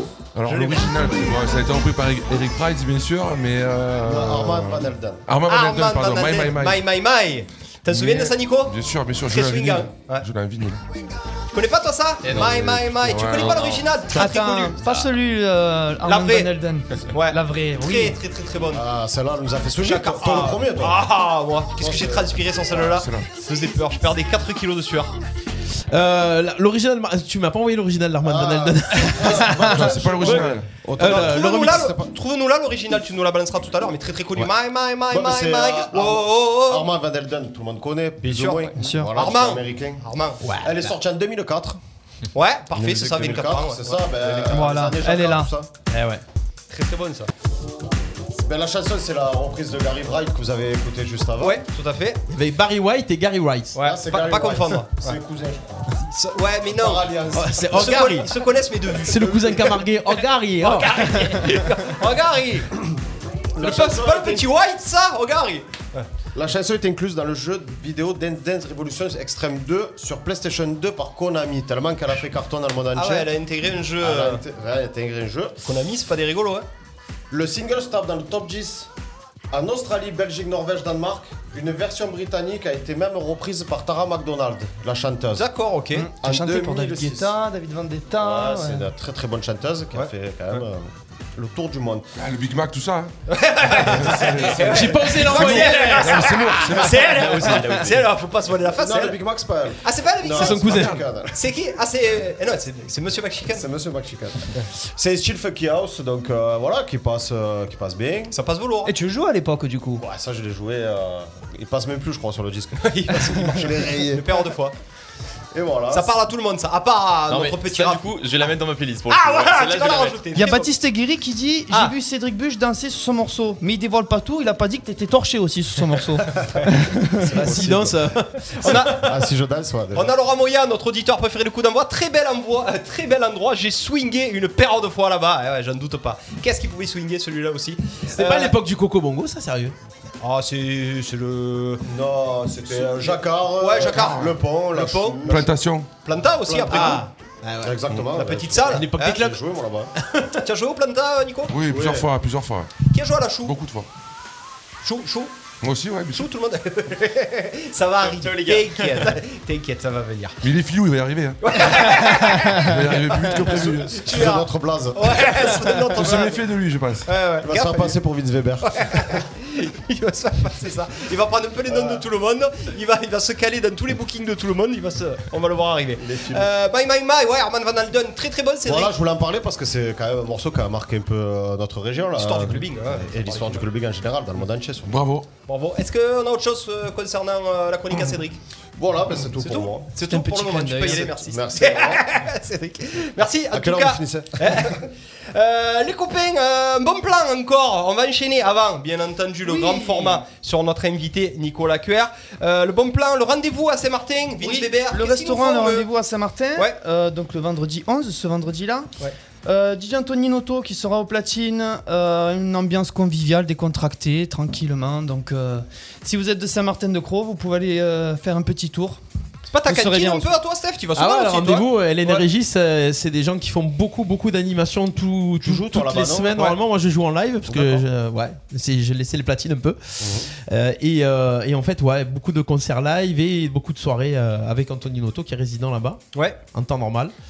Alors l'original, c'est- ouais, ça a été repris par Eric Prydz bien sûr, mais euh, Armand Van Helden. Armand Van Helden, Armand pardon, Van My My Helden. My. My My My. T'en souviens de ça, Nico Bien sûr, bien sûr, je Très l'ai en vinyle. swingant. Ouais. Je l'ai en vinyle. Tu connais pas toi ça Eh non, My My mais- My. Tu Ouais, connais non, pas non. l'original Très très Attends, connu. pas celui euh, Armand La vraie. Van Helden. Ouais. La vraie, Très oui. très très très bonne. Ah, celle-là nous a fait sourire. Chacun- Toi, toi, le premier, toi. Ah, moi, qu'est-ce que j'ai transpiré sans celle-là Ça Celle-là. faisait peur, je perdais 4 kilos de sueur. Euh, la- l'original, Mar- tu m'as pas envoyé l'original, Euh, l'Armand Ah. Van Helden. Non, c'est pas l'original. Autant- Euh, le- le Trouve-nous remix. là, le- Trouve-nous là l'original, tu nous la balanceras tout à l'heure, mais très très connu. My My My Ouais, mais My c'est, My. euh, Oh, oh, oh. Armand Van Helden, tout le monde connaît. Plus sûr, ou moins. ouais. Bien sûr. Voilà, Armand. c'est américain. Armand. Elle est sortie en 2004. Ouais, parfait, c'est ça, 24 ans. ouais. C'est ça, ben, Ouais. euh, Voilà, les années elle est là. Jacques, tout ça. Eh ouais. Très très bonne ça. Ben, la chanson, c'est la reprise de Gary Wright que vous avez écouté juste avant. Ouais, tout à fait. Avec Barry White et Gary Wright. Ouais, Ah, c'est pas, Gary pas Wright. confondre. C'est Ouais. le cousin, je crois. Ce- ouais, mais non. Par alliance. Ouais, c'est- Oh, ils, se Gary. conna- ils se connaissent mes deux vues. C'est le cousin Camargué. Oh, Gary oh. Oh Gary Le pas- C'est pas le petit White ça Oh Gary La chanson est incluse dans le jeu vidéo Dance Dance Revolution Extreme 2 sur PlayStation 2 par Konami, tellement qu'elle a fait carton dans le monde entier. Ah ouais, elle a intégré un jeu. Elle a euh, inté- ouais, elle a intégré un jeu. Qu'on a mis, c'est pas des rigolos, hein Le single se tape dans le top 10 en Australie, Belgique, Norvège, Danemark. Une version britannique a été même reprise par Tara MacDonald, la chanteuse. D'accord, ok. T'as En chanté pour David 2006. Guetta, David Ah, Vendetta. Ouais, ouais. Ah, C'est une très très bonne chanteuse qui a Ouais. fait quand même euh, le tour du monde. Ah, le Big Mac, tout ça. hein. J'ai pas osé C'est l'envoyer. elle C'est elle C'est elle, hein, faut pas se voiler la face, non, c'est le elle Big Mac, c'est pas elle. Ah, c'est pas elle, Non, Vixen son cousin. pas Chicken. C'est qui Ah, c'est. eh non, c'est c'est Monsieur McChicken. C'est Monsieur McChicken. C'est style Funky House, donc euh, voilà, qui passe, euh, qui passe bien. Ça passe hein. velours. Et tu joues à l'époque du coup Ouais, ça je l'ai joué. euh, il passe même plus, je crois, sur le disque. Il passe- il marche. je l'ai rayé. Le père en deux fois. Et voilà. Ça parle à tout le monde, ça. À part à Non, mais notre petit ça, rap. du coup, je vais la mettre dans ma playlist pour le Ah, coup. voilà, tu Celle-là, vas je vais la la mettre. rajouter. Il y a Très bon. Baptiste Guéry qui dit J'ai Ah. vu Cédric Buche danser sur son morceau, mais il dévoile pas tout, il a pas dit que t'étais torché aussi sur son morceau. Silence. euh, On a, Ah, si je danse, ouais. déjà. on a Laurent Moya, notre auditeur préféré du coup d'envoi. Très bel envoi, euh, très bel endroit. J'ai swingé une paire de fois là-bas. Eh ouais, j'en doute pas. Qu'est-ce qu'il pouvait swinguer celui-là aussi Euh, C'était Euh. pas l'époque du Coco Bongo, ça, sérieux Ah, c'est c'est le. Non, c'était euh, Jacquard. Ouais, euh, Jacquard. Le pont, la Le pont. chou- Plantation. Planta aussi après Ah. la- Exactement. La Ah, ouais. petite salle. À l'époque Hein des clubs. J'ai joué, moi, là-bas. Tu as joué au Planta, Nico Oui, plusieurs fois, plusieurs fois. Qui a joué à la chou Beaucoup de fois. Chou, chou, Moi aussi, ouais. bien sûr. chou, tout le monde. ça va arriver. T'inquiète, t'inquiète, ça va venir. Mais il est filou, il va y arriver. hein. il va y arriver plus vite que prévu. C'est notre blaze. Ouais, c'est notre On se blague. méfie de lui, je pense. Ouais, ouais. Il va se faire Gaffe, passer pour Vince Weber. il va se faire passer ça. Il va prendre un peu les noms de tout le monde. Il va, il va se caler dans tous les bookings de tout le monde. Il va se, on va le voir arriver. Euh, my My My, ouais, Armand Van Alden, très très bonne, Cédric. Voilà, je voulais en parler parce que c'est quand même un morceau qui a marqué un peu euh, notre région. là. L'histoire du clubbing, ouais. Et l'histoire du clubbing en général, dans le monde entier. surtout. Bravo. Bravo. Est-ce qu'on a autre chose euh, concernant euh, la chronique à Cédric Voilà, ben, c'est tout C'est Mmh. pour moi. tout. C'est tout pour le moment. Tu peux y aller, merci. Merci. au revoir. Cédric. Merci. En À quelle tout heure cas, vous finissez Euh, les copains, euh, bon plan encore. On va enchaîner avant, bien entendu, le grand format sur notre invité Nicolas Cuer. Euh, le bon plan, le rendez-vous à Saint-Martin, Vince Oui, Weber. Le Qu'est-ce qu'ils nous restaurant, le font, euh, rendez-vous à Saint-Martin, Ouais. euh, donc le vendredi 11, ce vendredi-là. Ouais. Euh, DJ Anthony Noto qui sera au platine, euh, une ambiance conviviale, décontractée, tranquillement. Donc, euh, si vous êtes de Saint-Martin-de-Croix, vous pouvez aller euh, faire un petit tour. C'est pas ta Vous serez cantine bien un peu à toi, Steph Tu vas souvent Ah ouais, le aussi, toi rendez-vous, Hélène Ouais. et Régis, euh, c'est des gens qui font beaucoup, beaucoup d'animations tout, tout- joues, toutes toi, là-bas, les non semaines. Ouais. Normalement, moi, je joue en live parce que je, euh, ouais, c'est- je laissais les platines un peu. Mhm. Euh, et, euh, et en fait, ouais, beaucoup de concerts live et beaucoup de soirées euh, avec Anthony Noto qui est résident là-bas Ouais, en temps normal.